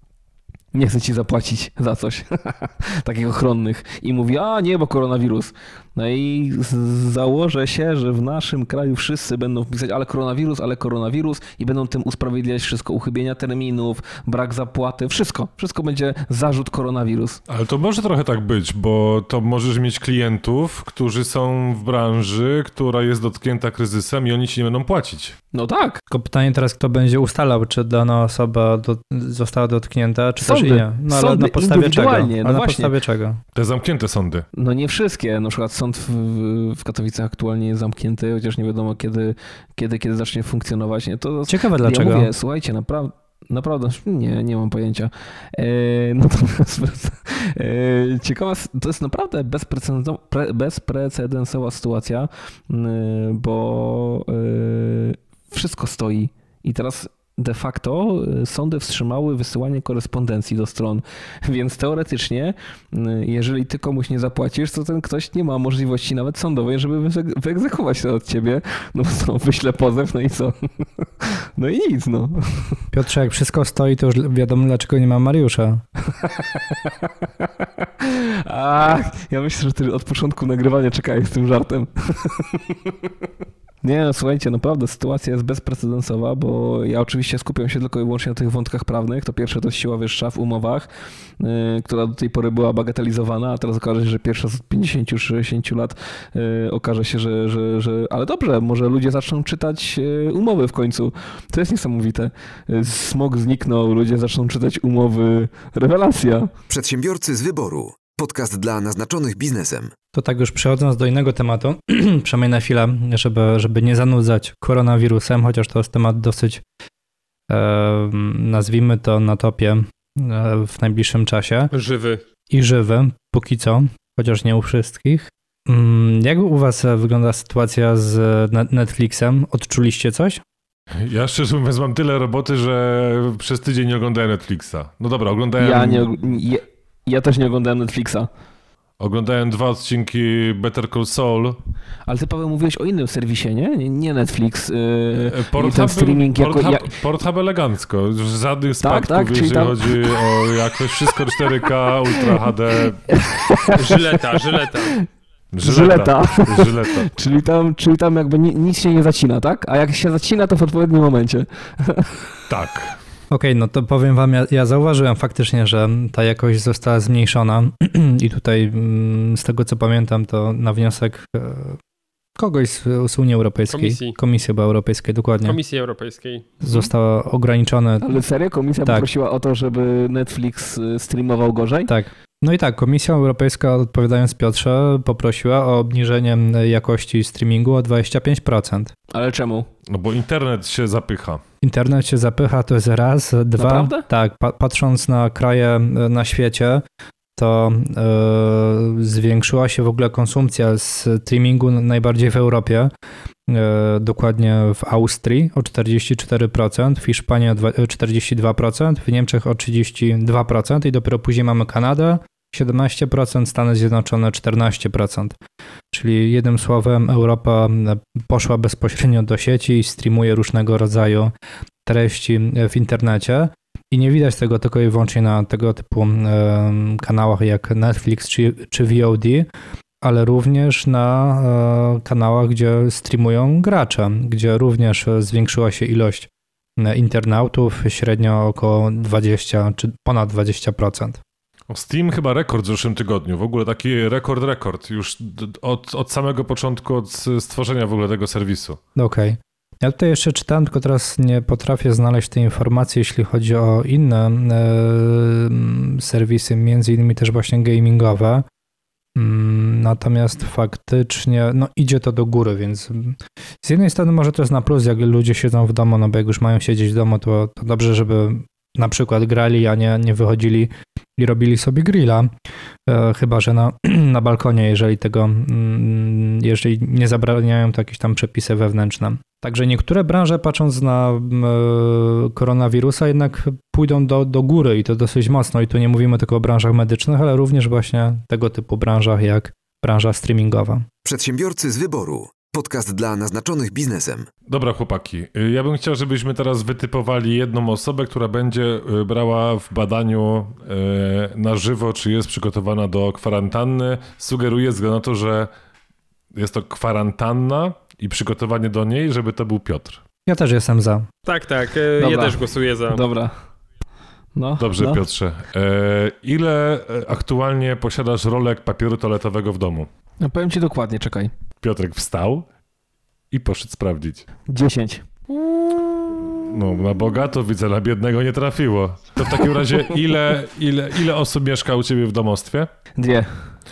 nie chce ci zapłacić za coś, takich ochronnych i mówi, a nie, bo koronawirus. No i założę się, że w naszym kraju wszyscy będą pisać, ale koronawirus, ale koronawirus i będą tym usprawiedliwiać wszystko, uchybienia terminów, brak zapłaty, wszystko. Wszystko będzie zarzut koronawirus. Ale to może trochę tak być, bo to możesz mieć klientów, którzy są w branży, która jest dotknięta kryzysem i oni ci nie będą płacić. No tak. Tylko pytanie teraz, kto będzie ustalał, czy dana osoba do, została dotknięta, czy sądy. też nie. No ale na podstawie czego? Ale no na podstawie czego? Te zamknięte sądy. No nie wszystkie. Na przykład sąd w, w Katowicach aktualnie jest zamknięty, chociaż nie wiadomo kiedy, kiedy, kiedy zacznie funkcjonować. Nie, to, Ciekawe dlaczego. Ja mówię, słuchajcie, naprawdę Naprawdę, nie, nie mam pojęcia. E, natomiast e, ciekawa, to jest naprawdę bezprecedensowa sytuacja, bo e, wszystko stoi. I teraz de facto y, sądy wstrzymały wysyłanie korespondencji do stron, więc teoretycznie, y, jeżeli ty komuś nie zapłacisz, to ten ktoś nie ma możliwości nawet sądowej, żeby wyegzekwować to od ciebie. No to wyśle pozew, no i co? No i nic, no. Piotrze, jak wszystko stoi, to już wiadomo, dlaczego nie ma Mariusza. Ach, ja myślę, że ty od początku nagrywania czekałeś z tym żartem. Nie, no słuchajcie, naprawdę sytuacja jest bezprecedensowa, bo ja oczywiście skupiam się tylko i wyłącznie na tych wątkach prawnych. To pierwsze to jest siła wyższa w umowach, yy, która do tej pory była bagatelizowana, a teraz okaże się, że pierwsza z 50-60 lat yy, okaże się, że, że, że... Ale dobrze, może ludzie zaczną czytać yy, umowy w końcu. To jest niesamowite. Yy, Smog zniknął, ludzie zaczną czytać umowy. Rewelacja. Przedsiębiorcy z wyboru. Podcast dla naznaczonych biznesem. To tak już przechodząc do innego tematu, przynajmniej na chwilę, żeby, żeby nie zanudzać koronawirusem, chociaż to jest temat dosyć, e, nazwijmy to na topie e, w najbliższym czasie Żywy. i żywy, póki co, chociaż nie u wszystkich. Mm, Jak u was wygląda sytuacja z Net- Netflixem? Odczuliście coś? Ja szczerze mówiąc mam tyle roboty, że przez tydzień nie oglądałem Netflixa. No dobra, oglądałem, Ja, nie, ja, ja też nie oglądałem Netflixa. oglądałem dwa odcinki Better Call Saul. Ale ty, Paweł, mówiłeś o innym serwisie, nie? Nie- Netflix. Yy, i Pornhub, ten streaming jako... Pornhub, Ja, Pornhub elegancko. Żadnych spadków, tak, czyli jeżeli tam- chodzi o jakość. Wszystko 4K, Ultra HD. Żyleta, żyleta. Żyleta. Żyleta. czyli, tam, czyli tam jakby ni, nic się nie zacina, tak? A jak się zacina, to w odpowiednim momencie. Tak. Okej, no to powiem wam, ja, ja zauważyłem faktycznie, że ta jakość została zmniejszona i tutaj mm, z tego co pamiętam, to na wniosek e, kogoś z, z Unii Europejskiej, Komisji. Komisji chyba Europejskiej, dokładnie, Komisji Europejskiej. zostało ograniczone. Ale serio? Komisja Tak. poprosiła o to, żeby Netflix y, streamował gorzej? Tak. No i tak, Komisja Europejska, odpowiadając Piotrze, poprosiła o obniżenie jakości streamingu o 25%. Ale czemu? No bo internet się zapycha. Internet się zapycha, to jest raz. Dwa, Naprawdę? tak, pa patrząc na kraje e, na świecie, to e, zwiększyła się w ogóle konsumpcja streamingu najbardziej w Europie. E, dokładnie w Austrii o 44%, w Hiszpanii o dwa- e, 42%, w Niemczech o 32% i dopiero później mamy Kanadę 17%, Stany Zjednoczone 14%. Czyli jednym słowem Europa poszła bezpośrednio do sieci i streamuje różnego rodzaju treści w internecie. I nie widać tego tylko i wyłącznie na tego typu kanałach jak Netflix czy, czy VOD, ale również na e, kanałach, gdzie streamują gracze, gdzie również zwiększyła się ilość e, internautów, średnio około 20 czy ponad 20%. Steam chyba rekord w zeszłym tygodniu. W ogóle taki rekord, rekord. Już od, od samego początku, od stworzenia w ogóle tego serwisu. Okej. Ja tutaj jeszcze czytałem, tylko teraz nie potrafię znaleźć tej informacji, jeśli chodzi o inne e, serwisy, między innymi też właśnie gamingowe. Mm, Natomiast faktycznie no, idzie to do góry, więc z jednej strony może to jest na plus, jak ludzie siedzą w domu, no bo jak już mają siedzieć w domu, to, to dobrze, żeby na przykład grali, a nie, nie wychodzili i robili sobie grilla. E, chyba, że na, na balkonie, jeżeli tego, mm, jeżeli nie zabraniają to jakieś tam przepisy wewnętrzne. Także niektóre branże, patrząc na mm, e, koronawirusa, jednak pójdą do, do góry i to dosyć mocno. I tu nie mówimy tylko o branżach medycznych, ale również właśnie tego typu branżach jak branża streamingowa. Przedsiębiorcy z wyboru. Podcast dla naznaczonych biznesem. Dobra, chłopaki. y, Ja bym chciał, żebyśmy teraz wytypowali jedną osobę, która będzie y, brała w badaniu y, na żywo, czy jest przygotowana do kwarantanny. Sugeruję, ze względu na to, że jest to kwarantanna i przygotowanie do niej, żeby to był Piotr. Ja też jestem za. Tak, tak. e, Ja Dobra. też głosuję za. Dobra. No, Dobrze, no. Piotrze. E, ile e, aktualnie posiadasz rolek papieru toaletowego w domu? No powiem ci dokładnie, czekaj. Piotrek wstał i poszedł sprawdzić. 10. No, na bogato widzę, na biednego nie trafiło. To w takim razie ile, ile, ile osób mieszka u ciebie w domostwie? Dwie.